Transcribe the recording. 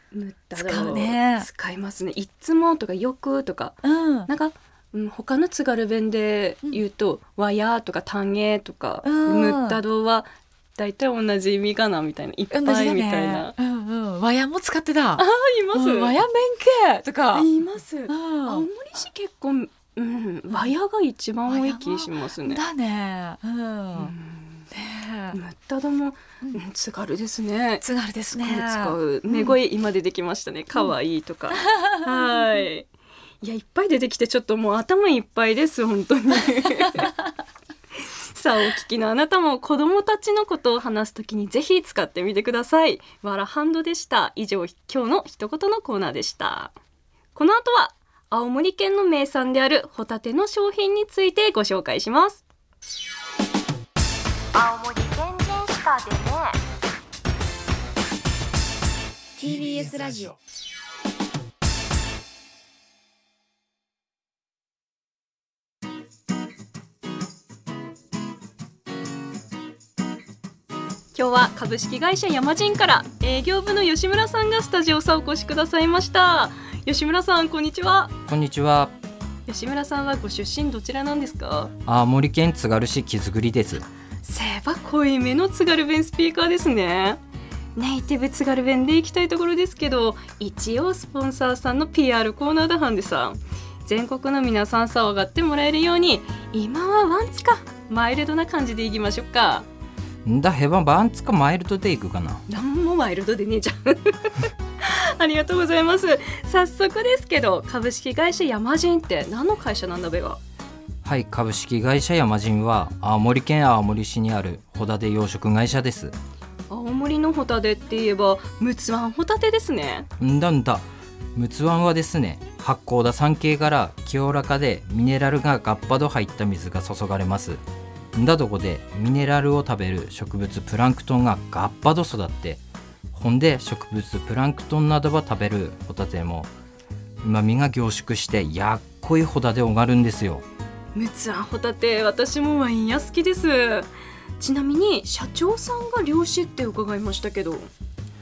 ムッタド使うね。使いますね。いつもとかよくとか。ううん。なんか、うん、他の津軽弁で言うと「わや」とか「たんげ」とか「うん。むったど」は大体同じ意味かなみたいな。いっぱいみたいな。ねうんうん和やも使ってたあいます。うん和や麺系とかいます。うん青森市結構、うん、和やが一番多い気しますね。だねううんんねむったども、津軽ですね。津軽ですね使う目声今出てきましたね。可愛いとか。はい。いやいっぱい出てきてちょっともう頭いっぱいです本当に。さあお聞きのあなたも子供たちのことを話すときにぜひ使ってみてください。わらハンドでした。以上今日の一言のコーナーでした。この後は青森県の名産であるホタテの商品についてご紹介します。青森県人しかでね。TBS ラジオ今日は株式会社ヤマジンから営業部の吉村さんがスタジオさお越しくださいました。吉村さんこんにちは。こんにちは。吉村さんはご出身どちらなんですか？青森県津軽市木造りです。せば濃いめの津軽弁スピーカーですね。ネイティブ津軽弁で行きたいところですけど一応スポンサーさんの PR コーナーだはんでさ全国の皆さんさ上がってもらえるように今はワンツかマイルドな感じでいきましょうかんだへばバンツかマイルドで行くかな。なんもマイルドでねえじゃん ありがとうございます早速ですけど株式会社ヤマジンって何の会社なんだべが？はい、株式会社ヤマジンは青森県青森市にあるホタテ養殖会社です。青森のホタテって言えば陸奥湾ホタテですねんだんだ。陸奥湾はですね、発酵だ酸系から清らかでミネラルがガッパド入った水が注がれます。んだとこでミネラルを食べる植物プランクトンがガッパド育って、ほんで植物プランクトンなどば食べるホタテも旨味が凝縮してやっこいホタテをがるんですよ。陸奥湾ホタテ私もワイン屋好きです。ちなみに社長さんが漁師って伺いましたけど。